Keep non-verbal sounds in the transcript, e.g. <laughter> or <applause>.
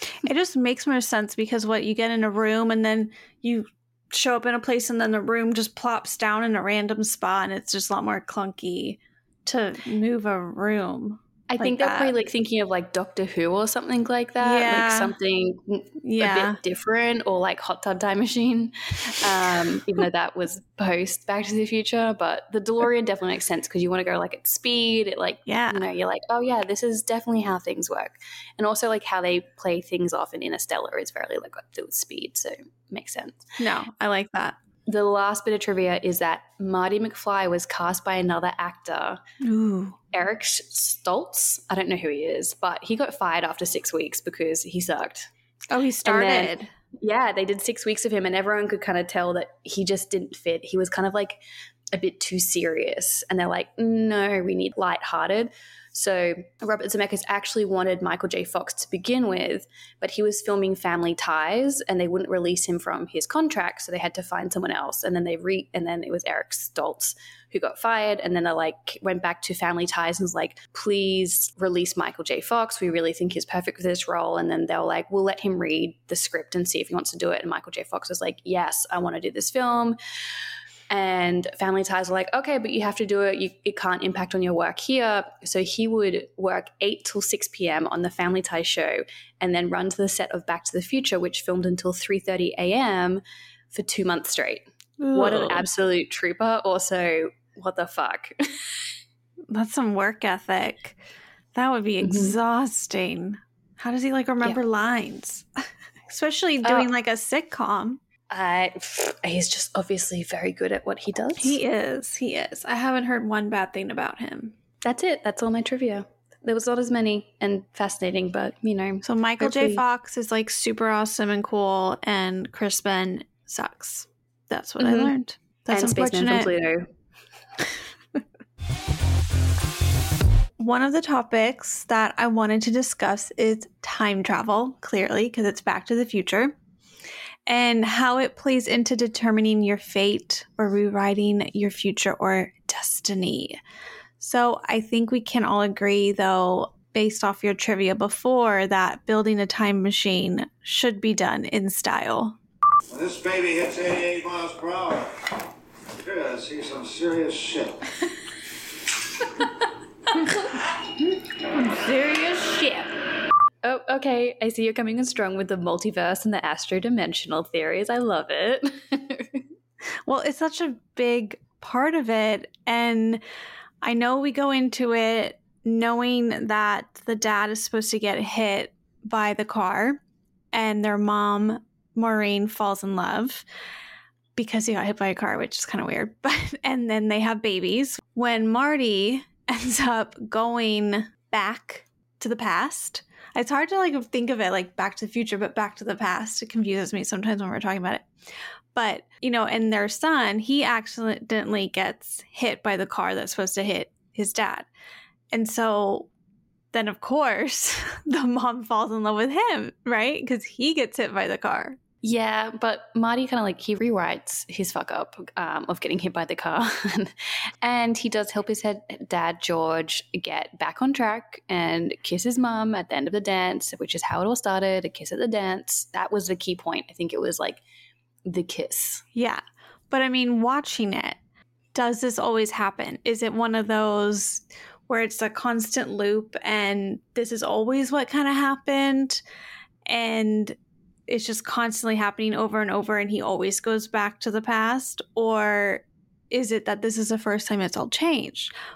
It just makes more sense because what you get in a room and then you show up in a place and then the room just plops down in a random spot and it's just a lot more clunky to move a room. I think they're probably like thinking of like Doctor Who or something like that, Yeah. like something Yeah. a bit different, or like Hot Tub Time Machine. Um, even though that was post Back to the Future, but the DeLorean definitely makes sense because you want to go like at speed. It like Yeah. you know you're like oh yeah this is definitely how things work, and also like how they play things off in Interstellar is very like with speed, so makes sense. No, I like that. The last bit of trivia is that Marty McFly was cast by another actor Ooh. Eric Stoltz. I don't know who he is, but he got fired after six weeks because he sucked. Oh, he then- started. Yeah, they did six weeks of him, and everyone could kind of tell that he just didn't fit. He was kind of like a bit too serious, and they're like, no, we need lighthearted. So Robert Zemeckis actually wanted Michael J. Fox to begin with, but he was filming Family Ties, and they wouldn't release him from his contract, so they had to find someone else. And then they re, and then it was Eric Stoltz who got fired, and then they like went back to Family Ties and was like, please release Michael J. Fox. We really think he's perfect for this role. And then they were like, we'll let him read the script and see if he wants to do it. And Michael J. Fox was like, yes, I want to do this film. And Family Ties were like, okay, but you have to do it. You, it can't impact on your work here. So he would work 8 till 6 p.m. on the Family Ties show and then run to the set of Back to the Future, which filmed until 3.30 a.m. for two months straight. What an absolute trooper. Also, what the fuck? <laughs> That's some work ethic. That would be Mhm. exhausting. How does he like remember lines? <laughs> Especially doing like a sitcom. I, <sighs> he's just obviously very good at what he does. He is. He is. I haven't heard one bad thing about him. That's it. That's all my trivia. There was not as many and fascinating, but you know, So Michael J. Fox is like super awesome and cool, and Crispin sucks. That's what I Mhm. learned. That's and Spaceman from unfortunate. Pluto. <laughs> One of the topics that I wanted to discuss is time travel, clearly, because it's Back to the Future, and how it plays into determining your fate or rewriting your future or destiny. So I think we can all agree, though, based off your trivia before, that building a time machine should be done in style. When this baby hits 88 miles per hour, you're gonna see some serious shit. <laughs> Serious shit. Oh, okay. I see you're coming in strong with the multiverse and the astro dimensional theories. I love it. <laughs> Well, it's such a big part of it. And I know we go into it knowing that the dad is supposed to get hit by the car and their mom, Maureen, falls in love because he got hit by a car, which is kind of weird. <laughs> But and then they have babies. When Marty <laughs> ends up going back to the past, it's hard to like think of it like back to the future, but back to the past. It confuses me sometimes when we're talking about it. But, you know, and their son, he accidentally gets hit by the car that's supposed to hit his dad. And so then, of course, <laughs> the mom falls in love with him, right? Because he gets hit by the car. Yeah, but Marty kind of like he rewrites his fuck up um, of getting hit by the car, <laughs> and he does help his head, dad George get back on track and kiss his mum at the end of the dance, which is how it all started. A kiss at the dance. That was the key point. I think it was like the kiss. Yeah. But I mean, watching it, does this always happen? Is it one of those where it's a constant loop and this is always what kind of happened? And it's just constantly happening over and over and he always goes back to the past? Or is it that this is the first time it's all changed?